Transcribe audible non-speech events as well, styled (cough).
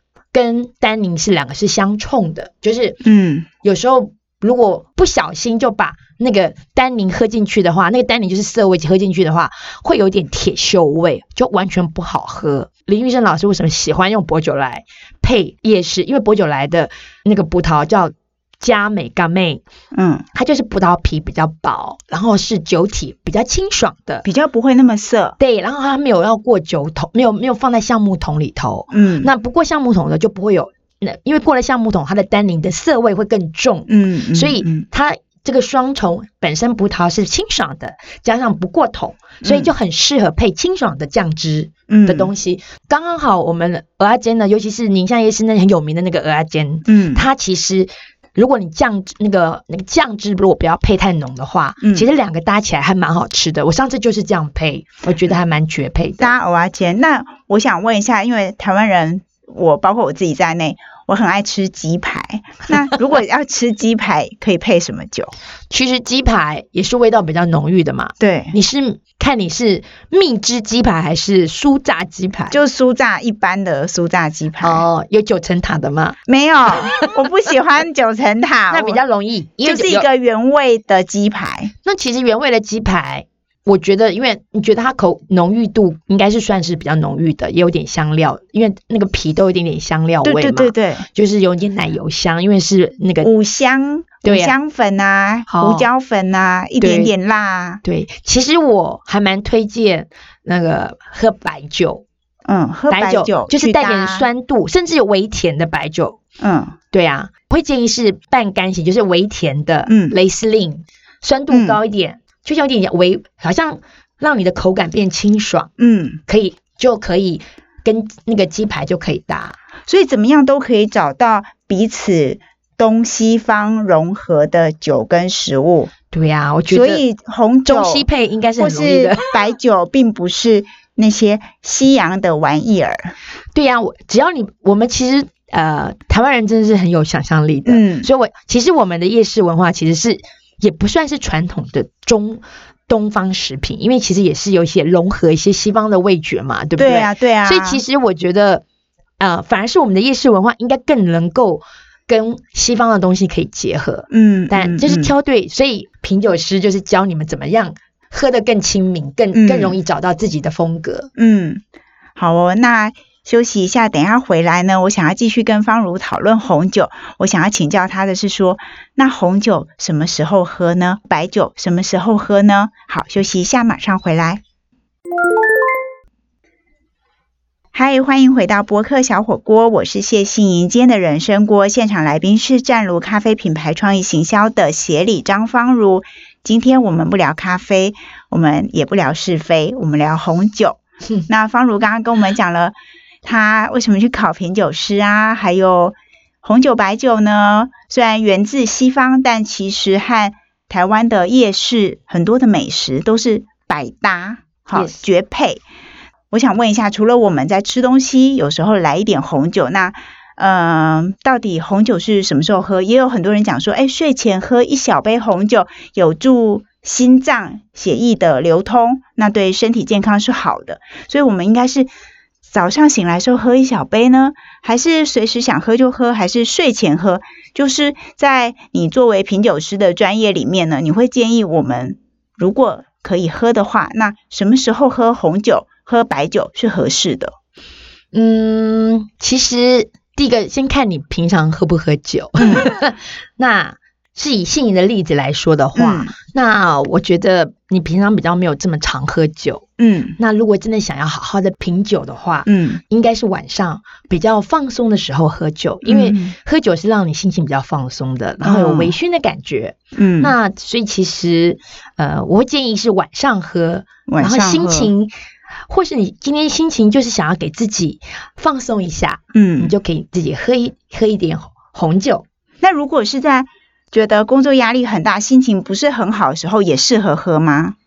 跟单宁是两个是相冲的，就是嗯，有时候如果不小心就把那个单宁喝进去的话，那个单宁就是涩味，喝进去的话会有点铁锈味，就完全不好喝。林玉生老师为什么喜欢用薄酒来配夜市？因为薄酒来的那个葡萄叫佳美甘妹，嗯，它就是葡萄皮比较薄，然后是酒体比较清爽的，比较不会那么涩。对，然后它没有要过酒桶，没有没有放在橡木桶里头，嗯，那不过橡木桶的就不会有，那因为过了橡木桶，它的单宁的涩味会更重，嗯，所以它。这个双重本身葡萄是清爽的，加上不过桶，所以就很适合配清爽的酱汁嗯。的东西。刚刚好，我们鹅阿煎呢，尤其是宁夏夜市那很有名的那个鹅阿煎，嗯，它其实如果你酱那个那个酱汁如果不要配太浓的话，嗯，其实两个搭起来还蛮好吃的。我上次就是这样配，我觉得还蛮绝配。搭鹅阿煎，那我想问一下，因为台湾人，我包括我自己在内。我很爱吃鸡排，那如果要吃鸡排，可以配什么酒？(laughs) 其实鸡排也是味道比较浓郁的嘛。对，你是看你是蜜汁鸡排还是酥炸鸡排？就酥炸一般的酥炸鸡排。哦，有九层塔的吗？没有，我不喜欢九层塔。(laughs) 那比较容易，就是一个原味的鸡排。那其实原味的鸡排。我觉得，因为你觉得它口浓郁度应该是算是比较浓郁的，也有点香料，因为那个皮都有点点香料味嘛，对对对对，就是有点奶油香，因为是那个五香五香粉啊，胡椒粉啊，一点点辣。对，其实我还蛮推荐那个喝白酒，嗯，喝白酒就是带点酸度，甚至有微甜的白酒。嗯，对啊，会建议是半干型，就是微甜的，嗯，雷司令，酸度高一点。就像有点微，好像让你的口感变清爽，嗯，可以就可以跟那个鸡排就可以搭，所以怎么样都可以找到彼此东西方融合的酒跟食物。对呀，我觉得，所以红酒中西配应该是很容易的。白酒 (laughs) 并不是那些西洋的玩意儿。对呀，我只要你我们其实呃台湾人真的是很有想象力的，嗯，所以我其实我们的夜市文化其实是。也不算是传统的中东方食品，因为其实也是有一些融合一些西方的味觉嘛，对不对？对啊，对啊。所以其实我觉得，呃，反而是我们的夜市文化应该更能够跟西方的东西可以结合。嗯，但就是挑对，所以品酒师就是教你们怎么样喝得更亲民，更更容易找到自己的风格。嗯，好哦，那。休息一下，等一下回来呢。我想要继续跟方如讨论红酒。我想要请教他的是说，那红酒什么时候喝呢？白酒什么时候喝呢？好，休息一下，马上回来。嗨，欢迎回到博客小火锅，我是谢杏莹。今天的人生锅现场来宾是湛卢咖啡品牌创意行销的协理张方如。今天我们不聊咖啡，我们也不聊是非，我们聊红酒。(laughs) 那方如刚刚跟我们讲了。他为什么去考品酒师啊？还有红酒、白酒呢？虽然源自西方，但其实和台湾的夜市很多的美食都是百搭，好绝配。我想问一下，除了我们在吃东西，有时候来一点红酒，那嗯，到底红酒是什么时候喝？也有很多人讲说，哎，睡前喝一小杯红酒，有助心脏血液的流通，那对身体健康是好的。所以，我们应该是。早上醒来时候喝一小杯呢，还是随时想喝就喝，还是睡前喝？就是在你作为品酒师的专业里面呢，你会建议我们如果可以喝的话，那什么时候喝红酒、喝白酒是合适的？嗯，其实第一个先看你平常喝不喝酒。(laughs) 那是以杏莹的例子来说的话，那我觉得你平常比较没有这么常喝酒，嗯，那如果真的想要好好的品酒的话，嗯，应该是晚上比较放松的时候喝酒，因为喝酒是让你心情比较放松的，然后有微醺的感觉，嗯，那所以其实呃，我会建议是晚上喝，然后心情或是你今天心情就是想要给自己放松一下，嗯，你就可以自己喝一喝一点红酒。那如果是在觉得工作压力很大，心情不是很好的时候，也适合喝吗？